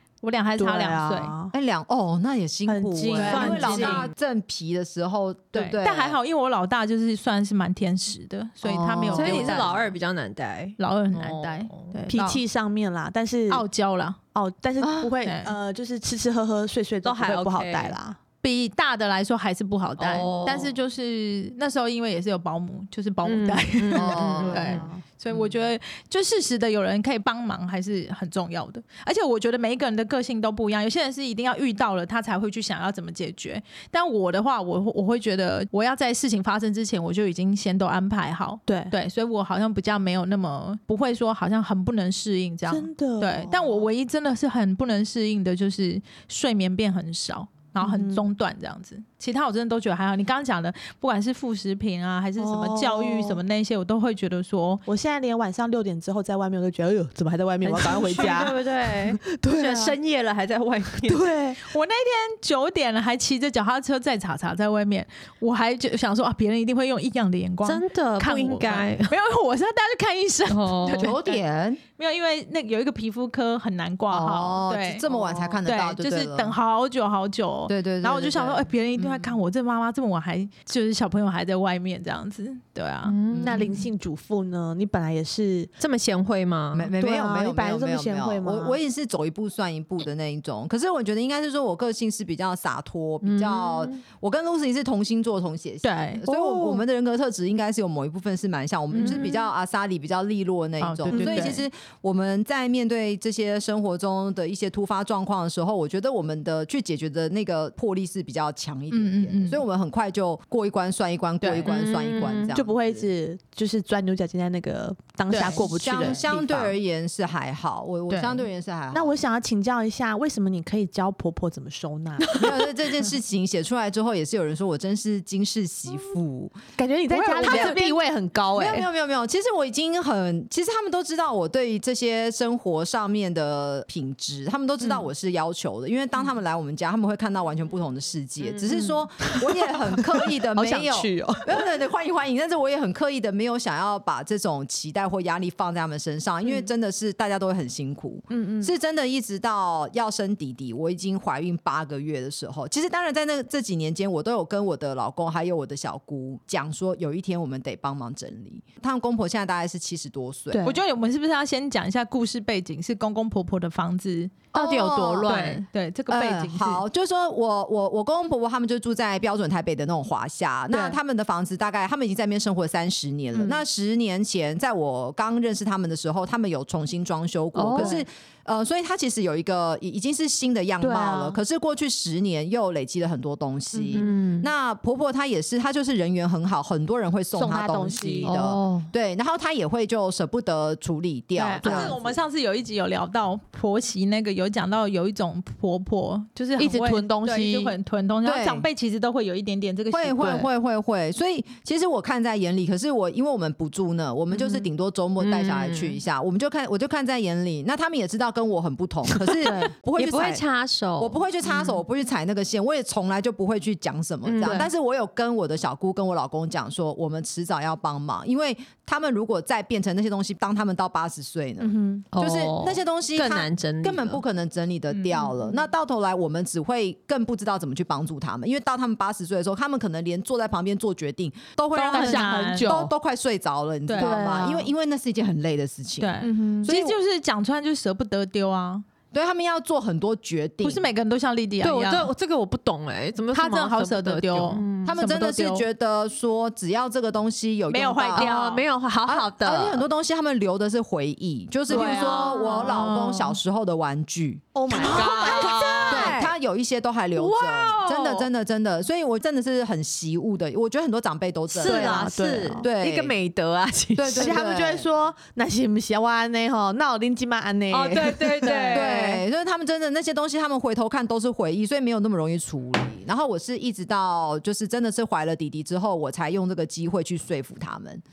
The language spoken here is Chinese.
我俩还差两岁，对啊哎，两哦，那也辛很苦近哎，因为很老近大正皮的时候，对不对？但还好，因为我老大就是算是蛮天使的，所以他没有哦给所我带。以你是老二比较难带。老二很难带，哦对，脾气上面啦，但是老哦傲娇啦，但是啊不会、对呃，就是吃吃喝喝睡睡都还不会不好 OK 带啦。比大的来说还是不好带。哦但是就是那时候因为也是有保姆，就是保姆带， 嗯哦对啊所以我觉得就适时的有人可以帮忙还是很重要的。而且我觉得每一个人的个性都不一样，有些人是一定要遇到了他才会去想要怎么解决。但我的话，我我会觉得我要在事情发生之前，我就已经先都安排好。对对，所以我好像比较没有那么不会说好像很不能适应这样。真的哦对，但我唯一真的是很不能适应的就是睡眠变很少。然后很中断这样子，其他我真的都觉得还好。你刚刚讲的，不管是副食品啊，还是什么教育哦什么那些，我都会觉得说，我现在连晚上六点之后在外面，我都觉得，哎呦，怎么还在外面？我要赶快回对 家。不对？对觉啊得深夜了还在外对，面，我那天九点了还骑着脚踏车在查查在外面，我还就想说啊，别人一定会用异样的眼光真的看我不应该。 没有，我是要带他去看医生，哦对九点没有，因为那个有一个皮肤科很难挂号，哦对，，这么晚才看得到，对，就是对了等好久好久哦、求。对对对然后我就想说，哎、对嗯别人一定会看我，这妈妈这么晚还就是小朋友还在外面这样子，对啊，嗯，那灵性主妇呢？你本来也是这么贤惠吗？没没对没有啊没你有本没来有就这么没有没贤惠有，吗我我也是走一步算一步的那一种。可是我觉得应该是说我个性是比较洒脱，比较、我跟 Lucy 是同星座同血型的，对所以我、哦我们的人格特质应该是有某一部分是蛮像，我们就是比较阿莎里比较利落的那一种。哦对对所以对其实我们在面对这些生活中的一些突发状况的时候，我觉得我们的去解决的那个魄力是比较强一点点的，嗯嗯嗯所以我们很快就过一关算一关，过一对关算一关，这嗯样就不会一子直就是钻牛角尖在那个当下对过不去的地相方相对而言是还好，我我对相对而言是还好。那我想要请教一下，为什么你可以教婆婆怎么收纳？没有这这件事情写出来之后，也是有人说我真是金氏媳 妇。感觉你在家里我有我面这边地位很高没哎、有没有没有没有，其实我已经很，其实他们都知道我对于这些生活上面的品质，他们都知道我是要求的，因为当他们来我们家，他们会看到完全不同的世界。只是说，我也很刻意的 好没想有。去哦、没有对对，欢迎欢迎，但是我也很刻意的没有想要把这种期待或压力放在他们身上，因为真的是大家都会很辛苦，嗯嗯，是真的，一直到要生弟弟，我已经怀孕八个月的时候，其实当然在那这几年间，我都有跟我的老公还有我的小姑讲说，有一天我们得帮忙整理。他们公婆现在大概是七十多岁，对我觉得我们是不是要先讲一下故事背景？是公公婆婆的房子到底有多乱对对，这个背景嗯是、好，就是说我我我公公婆婆他们就住在标准台北的那种华夏，那对他们的房子大概他们已经在那边生活三十年了。那十年前，在我刚认识他们的时候，他们有重新装修过，哦可是呃，所以它其实有一个已已经是新的样貌对啊了。可是过去十年又累积了很多东西。嗯，那婆婆她也是，她就是人缘很好，很多人会送送她她东东西西的。哦，对，然后她也会就舍不得处理掉对，，就这样是子我们上次有一集有聊到婆媳那个，有讲到有一种婆婆就是很一直会囤东对西一直很囤东西，然后对长辈其实都会有一点点这个习会会惯，会会会，所以其实我看在眼里，可是我因为我们不住那，我们就是嗯顶多周末带小孩去一下，我们就看我就看在眼里。那他们也知道跟我很不同，可是不会也去不会踩插手，嗯我不会去插手，我不会去踩那个线，我也从来就不会去讲什么这样。嗯对但是我有跟我的小姑跟我老公讲说，我们迟早要帮忙，因为他们如果再变成那些东西，当他们到八十岁呢，嗯哦，就是那些东西更它难整理了，根本不可能整理得掉嗯了。那到头来，我们只会更不知道怎么去帮助他们，因为到他们八十岁的时候，他们可能连坐在旁边做决定都会让他们都很难很久都都快睡着了，你知道对吗？啊因为因为那是一件很累的事情，对，嗯所所以以就是讲穿就舍不得丢啊，对他们要做很多决定，不是每个人都像莉迪亚对一我样，这我这个我不懂哎，怎么她真的好舍得嗯得丢，他们真什的是么都丢觉得说，只要这个东西有用没有坏到掉哦，没有好好而且的啊很多东西他们留的是回忆，就是比对啊如说我老公小时候的玩具， ，Oh my 啊 god！对他有一些都还留着，哇哦真的真的真的，所以我真的是很惜物的。我觉得很多长辈都这是样，啊，对 是啊对一个美德啊，其实对而且对对，他们就会说：“那是不是我安内吼？那我拎鸡妈安内。”哦，对对对，对，所以他们真的那些东西，他们回头看都是回忆，所以没有那么容易处理。然后我是一直到就是真的是怀了弟弟之后，我才用这个机会去说服他们。